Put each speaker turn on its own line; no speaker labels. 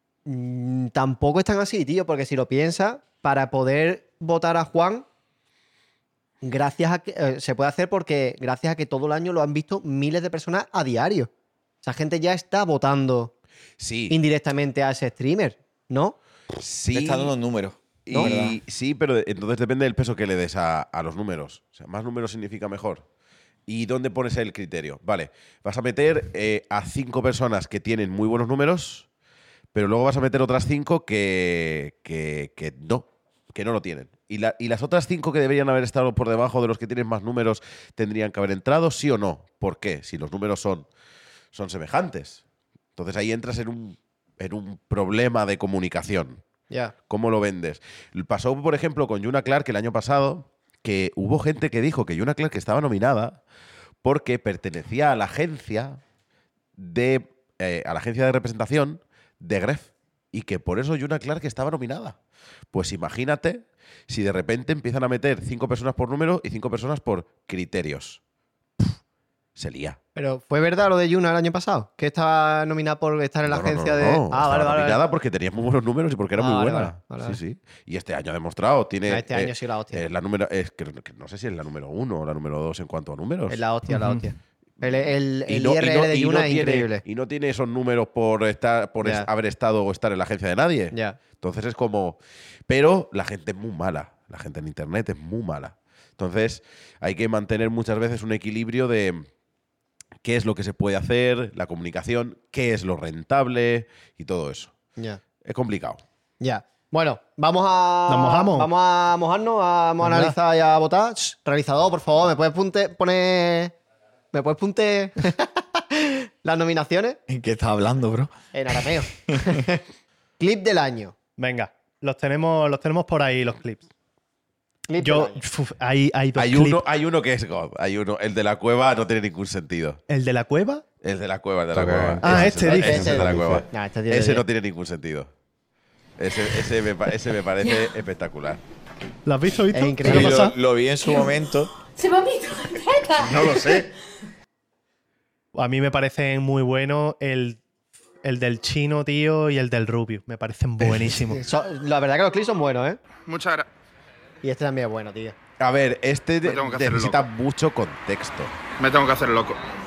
Mm, tampoco es tan así, tío, porque si lo piensas, para poder votar a Juan, gracias a que eh, se puede hacer porque gracias a que todo el año lo han visto miles de personas a diario. Esa gente ya está votando
Sí,
indirectamente a ese streamer, ¿no?
sí.
Le están dando números.
Y, sí, pero entonces depende del peso que le des a, a los números. O sea, más números significa mejor. ¿Y dónde pones el criterio? Vale, vas a meter eh, a cinco personas que tienen muy buenos números, pero luego vas a meter otras cinco que, que, que no, que no lo tienen. ¿Y, la- y las otras cinco que deberían haber estado por debajo de los que tienen más números tendrían que haber entrado, sí o no? ¿Por qué? Si los números son, son semejantes. Entonces ahí entras en un, en un problema de comunicación.
Ya.
¿Cómo lo vendes? Pasó, por ejemplo, con Yuna Clark el año pasado, que hubo gente que dijo que Yuna Clark estaba nominada porque pertenecía a la agencia de. eh, a la agencia de representación de Gref. Y que por eso Yuna Clark estaba nominada. Pues imagínate si de repente empiezan a meter cinco personas por número y cinco personas por criterios. Puf, se lía.
Pero ¿fue verdad lo de Yuna el año pasado? Que estaba nominada por estar en la
No,
agencia
no,
de.
no,
ah,
estaba
vale, vale.
nominada
vale.
porque tenía muy buenos números y porque era
Ah,
muy buena. sí, sí. Y este año ha demostrado, tiene.
Ah, este año sí la hostia.
La número, es que, que no sé si es la número uno o la número dos en cuanto a números.
Es la hostia, la hostia. El, el,
Y
el
no- y
IRL
no-
de
y no
Yuna es
tiene-
increíble.
Y no tiene esos números por estar, por es- haber estado o estar en la agencia de nadie. Entonces es como. Pero la gente es muy mala. La gente en internet es muy mala. Entonces hay que mantener muchas veces un equilibrio de qué es lo que se puede hacer, la comunicación, qué es lo rentable y todo eso.
Ya.
Es complicado.
Ya. Bueno, vamos a.
¿Nos mojamos?
Vamos a mojarnos, vamos a analizar y a votar. Shh, realizador, por favor, ¿me puedes punte- poner. ¿Me puedes punte las nominaciones?
¿En qué estás hablando, bro?
En arameo. Clip del año.
Venga, los tenemos, los tenemos por ahí, los clips.
Clip
Yo, uf, hay, hay dos
Hay
clips.
uno, hay uno que es God. Hay uno. El de la cueva no tiene ningún sentido.
¿El de la cueva?
El de la cueva, el de la cueva.
Ah,
Ese
este dice.
ese de la
Este
cueva.
Nah, este tiene
Ese
diez.
no tiene ningún sentido. Ese, ese, me, pa- ese me parece espectacular.
¿Lo has visto, Víctor?
Es increíble.
Lo vi en su momento.
Se teta.
No lo sé.
A mí me parecen muy buenos el, el del chino, tío, y el del rubio. Me parecen buenísimos.
So- la verdad que los clips son buenos, ¿eh?
Muchas gracias.
Y este también es bueno, tío.
A ver, este de-
Me tengo que hacer
necesita mucho contexto.
Me tengo que hacer loco.